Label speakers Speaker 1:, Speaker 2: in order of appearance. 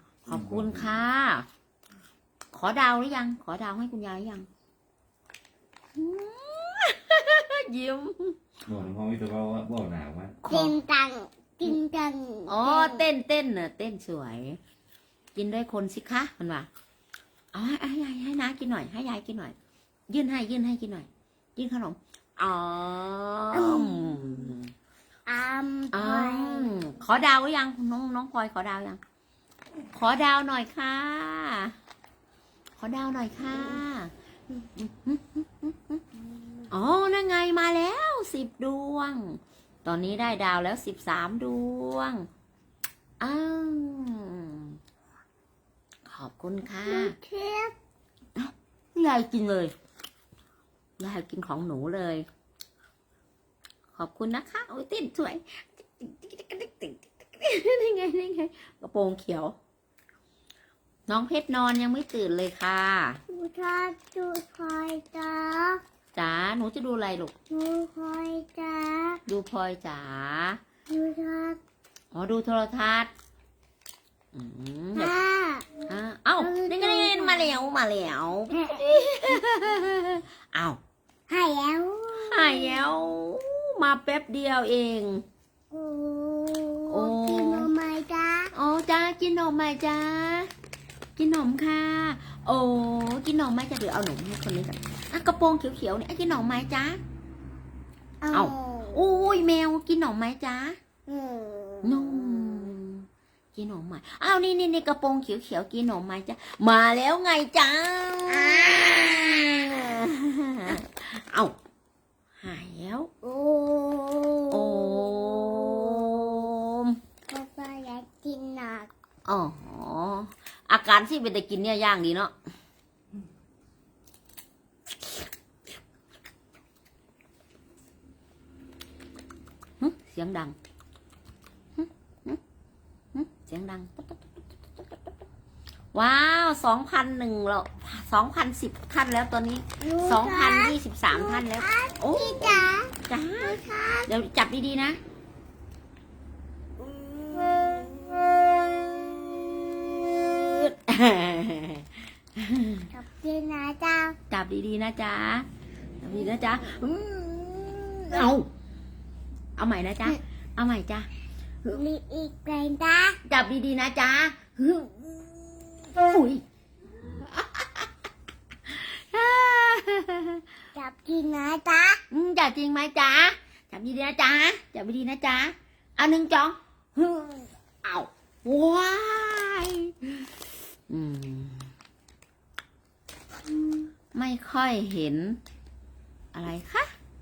Speaker 1: ขอบคุณค่ะ ขอดาวหรือยัง ขอดาวให้คุณยายหรือยังอืม ยิ้ม
Speaker 2: บอกน้องพ่อวิทย์ว่าบอกหนาวมาก
Speaker 1: ขอ
Speaker 3: กินตัง กินตัง
Speaker 1: อ๋อเต้นเต้นเน่ะเต้นสวย กินด้วยคนสิคะมันว่าเอาให้ให้ยายให้นากินหน่อย ให้ยายกินหน่อย ยื่นให้ยื่นให้กินหน่อย ยื่นขนมอ๋อม
Speaker 3: อามพ
Speaker 1: อ๋อ
Speaker 3: ลอย
Speaker 1: ขอดาวหรือยังน้องน้องพลอยขอดาวยัง ขอดาวหน่อยค่ะ ขอดาวหน่อยค่ะอ๋อนั่นไงมาแล้วสิบดวง ตอนนี้ได้ดาวแล้วสิบสามดวง อ้าว ขอบคุณค่ะ
Speaker 3: เค้ก
Speaker 1: ยายกินเลย ยายกินของหนูเลย ขอบคุณนะคะ โอ้ยเต้นสวยนี่ไงนี่ไงกระโปรงเขียว น้องเพชรนอนยังไม่ตื่นเลยค่ะ
Speaker 3: ดูทอดดูคอยจ้า
Speaker 1: จ๋าหนูจะดูอะไรลูก
Speaker 3: ดูคอยจ้า
Speaker 1: ดูพลอยจ๋า
Speaker 3: ดูทอด
Speaker 1: อ๋อดูโทรทัศน์อืม
Speaker 3: จ้า
Speaker 1: อะเอ้านี่ไงนี่ไงมาแล้วมาแล้วเอ้า
Speaker 3: ให้แล้ว
Speaker 1: หายแล้วมาแป๊บเดียวเอง
Speaker 3: โอ้
Speaker 1: โอ้
Speaker 3: กินทำไมจ้า
Speaker 1: โอ้จ้ากินนมไหมจ้ากินนมค่ะ โอ้กินหน่อไม้จ้าเดี๋ยวเอาหนุ่มคนนี้ก่อนอ่กระโปรงเขียวๆนี่ยอ่กินหน่อไม้จ้าเอาโอ้ยแมวกินหน่อไม้จ้านุ่มกินหน่อไม้อ้าวนี่นี่นี่กระโปรงเขียวๆกินหน่อไม้จ้ามาแล้วไงจ้าเอา
Speaker 3: หา
Speaker 1: ยแล้วโ
Speaker 3: อ้โก็อยากกิ
Speaker 1: นห
Speaker 3: นัก
Speaker 1: อ๋ออาการที่เป็นตะกินเนี่ยยากดีเนาะ ดังหึหึหึเสียงดัง ว้าวสองพันหนึ่งแล้วสองพันสิบท่านแล้วตอนนี้สองพันยี่สิบสามท่านแล้ว โอ้
Speaker 3: พี่จ๋า
Speaker 1: จ้า
Speaker 3: ค่ะ
Speaker 1: เดี๋ยวจับดีๆนะ
Speaker 3: ขอบคุณนะจ๊ะ
Speaker 1: จับดีๆนะจ๊ะจับดีๆนะจ๊ะอืมเอา เอาใหม่นะจ๊ะ เอาใหม่จ้ะ
Speaker 3: มีอีกแกงจ้า
Speaker 1: จับดีๆนะจ๊ะฮึอุ้ย
Speaker 3: จับกินนะจ๊ะ
Speaker 1: อืมจับจริงไหมจ๊ะ จับดีๆนะจ๊ะ จับดีๆนะจ๊ะ เอาหนึ่งจองฮึเอาว้ายอืมไม่ค่อยเห็น อะไรคะ